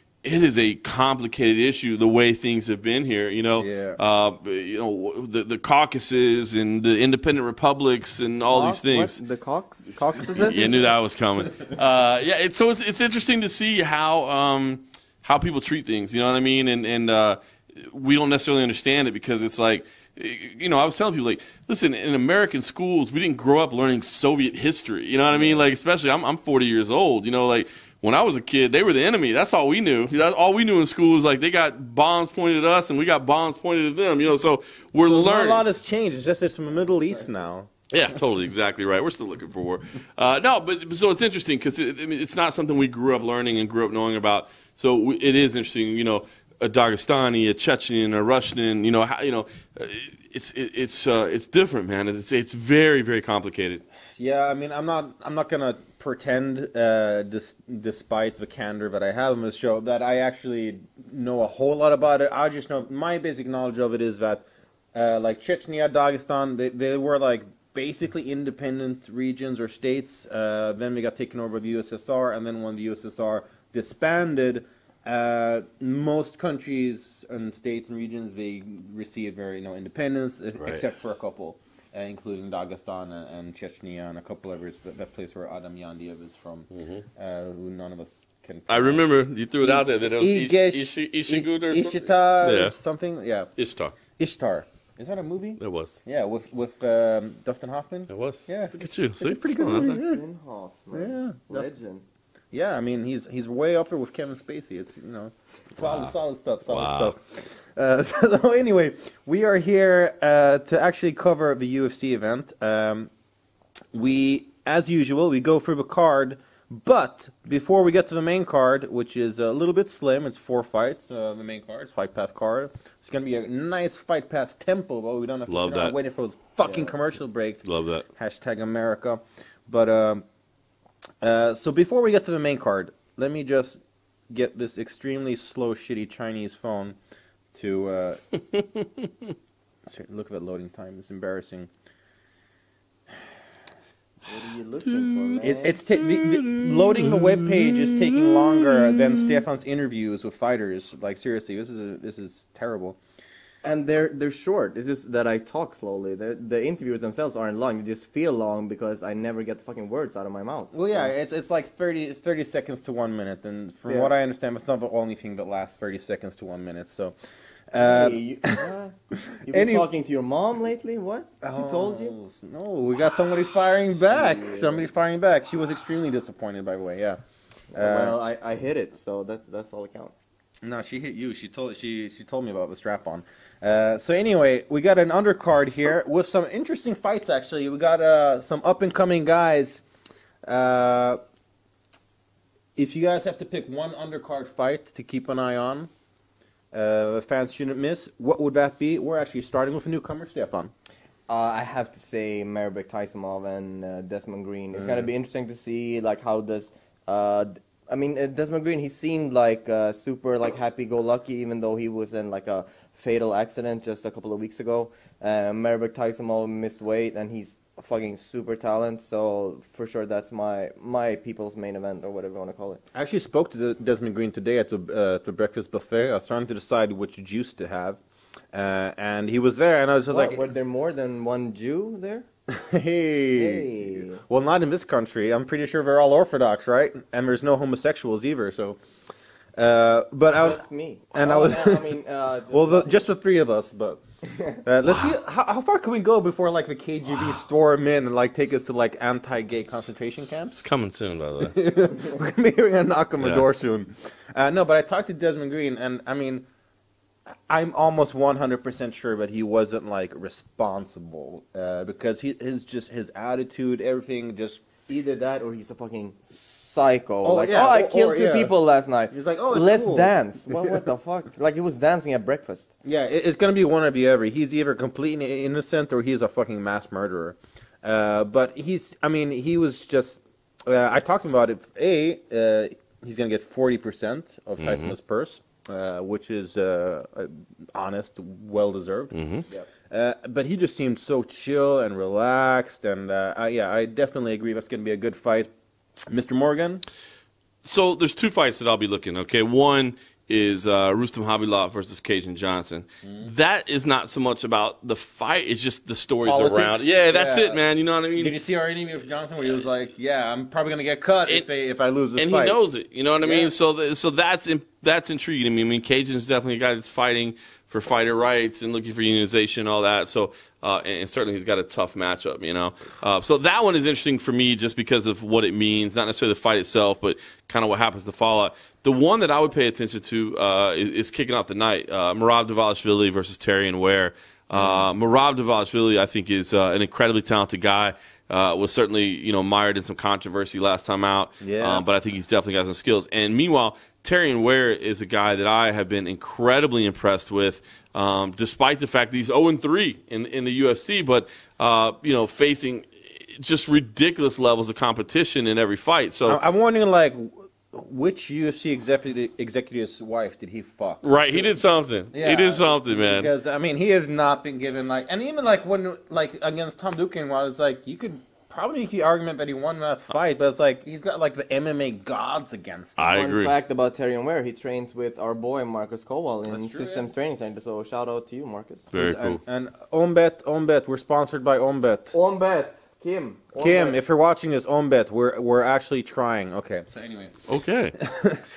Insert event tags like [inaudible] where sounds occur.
It is a complicated issue the way things have been here. You know, Yeah. uh, you know the the caucuses and the independent republics and all these things. What? The Cox? Caucasus? Yeah, knew that was coming. [laughs] Uh, yeah, it's, so it's it's interesting to see how um, how people treat things. You know what I mean? And and uh, we don't necessarily understand it because it's like. You know, I was telling people like, listen, in American schools, we didn't grow up learning Soviet history. You know what I mean? Like, especially I'm I'm 40 years old. You know, like when I was a kid, they were the enemy. That's all we knew. That's all we knew in school was like they got bombs pointed at us and we got bombs pointed at them. You know, so we're Not learning. a lot has changed. It's just it's from the Middle East now. Yeah, totally, exactly right. We're still looking for war. Uh, no, but so it's interesting because it, I mean, it's not something we grew up learning and grew up knowing about. So we, it is interesting, you know, a Dagestani, a Chechen, a Russian, you know, how, you know, uh, it's it, it's uh, it's different, man. It's it's very very complicated. Yeah, I mean, I'm not, I'm not gonna pretend, uh, dis- despite the candor that I have on this show, that I actually know a whole lot about it. I just know my basic knowledge of it is that, uh, like Chechnya, Dagestan, they, they were like basically independent regions or states. Uh, then they got taken over by the USSR, and then when the USSR disbanded, uh, most countries and states and regions they received their you know independence, Right. except for a couple including Dagestan and, and Chechnya and a couple others. But that place where Adam Yandiev is from, uh, who none of us can. I remember you threw it out there that it was Ish, Igesh- Ish, Ishigud or something. Ishtar, Yeah. something. Yeah, Ishtar. Ishtar. Is that a movie? It was. Yeah, with with um, Dustin Hoffman. It was. Yeah. Look at you. See, pretty good out movie, there. yeah. Yeah, Legend. Yeah, I mean he's he's way up there with Kevin Spacey. It's you know solid Wow. solid stuff, solid Wow. stuff. [laughs] Uh, so, [laughs] so anyway, we are here uh, to actually cover the UFC event. Um, we, as usual, we go through the card, but before we get to the main card, which is a little bit slim, it's four fights. Uh, the main card, it's fight pass card. It's gonna be a nice fight pass tempo, but we don't have to Love sit around that. waiting for those fucking Yeah. commercial breaks Love that. hashtag America. But um, uh, so before we get to the main card, let me just get this extremely slow, shitty Chinese phone to uh, look at that loading time. It's embarrassing. What are you looking for? It, it's ta- the, the, loading the web page is taking longer than Stefan's interviews with fighters. Like seriously, this is a, this is terrible. And they're they're short. It's just that I talk slowly. The the interviews themselves aren't long. They just feel long because I never get the fucking words out of my mouth. Well, yeah, So- it's it's like 30, 30 seconds to one minute, and from Yeah. what I understand, it's not the only thing that lasts thirty seconds to one minute. So. Uh, Hey, you, uh, you've been [laughs] talking to your mom lately? What? She told you? Oh, No, we got somebody firing back. Yeah. Somebody firing back. She was extremely disappointed, by the way. Yeah. Uh, well, I, I hit it, so that that's all that counts. No, she hit you. She told she she told me about the strap on. Uh, so anyway, we got an undercard here with some interesting fights. Actually, we got uh, some up and coming guys. Uh, if you guys have to pick one undercard fight to keep an eye on, uh, fans shouldn't miss. What would that be? We're actually starting with a newcomer, Stefan. Uh, I have to say Mairbek Taisumov and uh, Desmond Green. It's gonna Mm. be interesting to see like how does. Uh, I mean, uh, Desmond Green. He seemed like uh, super like happy-go-lucky, even though he was in like a fatal accident just a couple of weeks ago. Uh, Mairbek Taisumov missed weight, and he's fucking super talent. So for sure, that's my my people's main event or whatever you want to call it. I actually spoke to Desmond Green today at the uh, at the breakfast buffet. I was trying to decide which juice to have, uh, and he was there, and I was just What, like, were there more than one Jew there? [laughs] hey. Hey. Well, not in this country. I'm pretty sure they're all Orthodox, right? And there's no homosexuals either. So, uh, but I was, me. and I Oh, was- man, I mean, uh, [laughs] well, the, just the three of us. But Uh, let's see how, how far can we go before like the KGB storm in and like take us to like anti-gay concentration camps. It's coming soon, by the way. We're gonna be hearing a knock on the Yeah. door soon. Uh, no, but I talked to Desmond Green, and I mean, I'm almost 100% sure that he wasn't like responsible uh, because he his just his attitude, everything, just Either that or he's a fucking psycho. Oh, like, yeah, oh, I or- killed or, two yeah. people last night. He's like, oh, it's let's cool. dance. What, what [laughs] the fuck? Like he was dancing at breakfast. yeah, it, it's gonna be one of the other. He's either completely innocent or he's a fucking mass murderer. Uh, but he's, I mean, he was just. Uh, I talked about it. A, uh, he's gonna get 40% of Tyson's purse, uh, which is uh, uh, honest, well deserved. Uh, but he just seemed so chill and relaxed, and uh, I, yeah, I definitely agree. That's going to be a good fight. Mr. Morgan, So there's two fights that I'll be looking. Okay, one is uh, Rustam Khabilov versus Kajan Johnson. That is not so much about the fight; it's just the stories Politics? around. Yeah, that's Yeah. it, man. You know what I mean? did you see our interview with Johnson where he was like, "Yeah, I'm probably going to get cut if they, if I lose this and fight." And he knows it. You know what I Yeah. mean? So, th- so that's in, that's intriguing to me. I mean, Kajan's definitely a guy that's fighting for fighter rights and looking for unionization and all that. So, uh, and, and certainly he's got a tough matchup. You know, uh, so that one is interesting for me just because of what it means, not necessarily the fight itself, but kind of what happens to follow. The one that I would pay attention to uh, is, is kicking off the night: uh, Merab Dvalishvili versus Terrion Ware. Uh, Merab Dvalishvili, I think, is uh, an incredibly talented guy. Uh, was certainly you know mired in some controversy last time out. Yeah. Um, but I think he's definitely got some skills. And meanwhile, Terrion Ware is a guy that I have been incredibly impressed with, um, despite the fact that he's 0 3 in in the UFC, but uh, you know facing just ridiculous levels of competition in every fight. So. I'm wondering, like, which UFC executive executive's wife did he fuck? Right, he did something. Yeah, he did something, man. Because I mean, he has not been given like, and even like when like against Tom Duquesnoy, while it's like you could probably make the argument that he won that fight, but it's like he's got like the MMA gods against him. I Fun agree. fact about Terry Ware, he trains with our boy Marcus Kowal in That's true, Systems yeah. Training Center. So shout out to you, Marcus. Very cool. And, and Ohmbet, Ohmbet, we're sponsored by Ohmbet. Ohmbet, Kim. Kim, if you're watching this, Ohmbet, we're we're actually trying. Okay. So anyway, Okay.